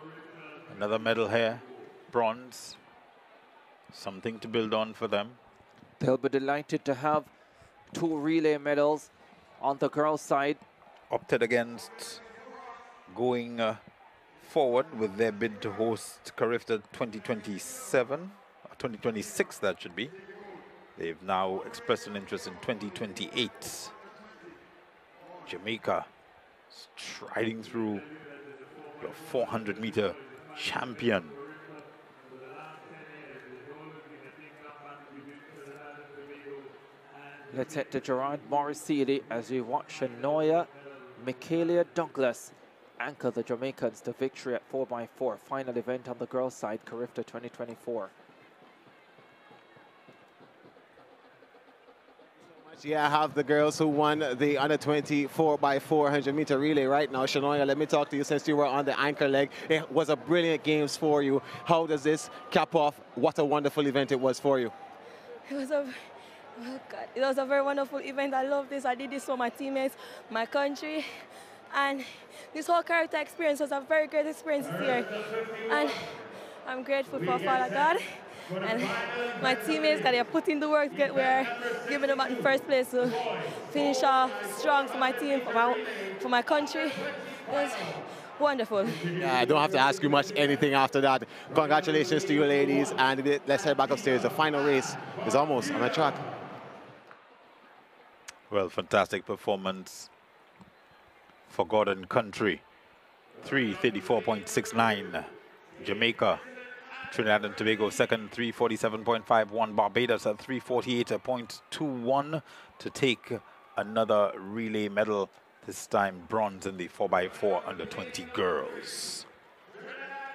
another medal here, bronze, something to build on for them. They'll be delighted to have two relay medals on the girls' side. Opted against going uh, forward with their bid to host Carifta 2027. 2026 that should be. They've now expressed an interest in 2028. Jamaica striding through your 400 meter champion. Let's head to Gerard Morrissetti as we watch Shanoya Michaelia Douglas anchor the Jamaicans to victory at 4x4. Final event on the girls' side, Carifta 2024. Yeah, I have the girls who won the under 24 by 400 meter relay right now. Shanoya, let me talk to you since you were on the anchor leg. It was a brilliant games for you. How does this cap off what a wonderful event it was for you? It was a oh God, it was a very wonderful event. I love this. I did this for my teammates, my country, and this whole Carifta experience was a very great experience here. And I'm grateful for Father God and my teammates that are putting the work to get where giving them at in first place to finish off strong for my team, for my, for my country. It was wonderful. Yeah, I don't have to ask you much anything after that. Congratulations to you ladies, and let's head back upstairs. The final race is almost on the track. Well, fantastic performance for God and country. 334.69. Jamaica Trinidad and Tobago second, 347.51. Barbados at 348.21 to take another relay medal, this time bronze in the 4x4 under 20 girls.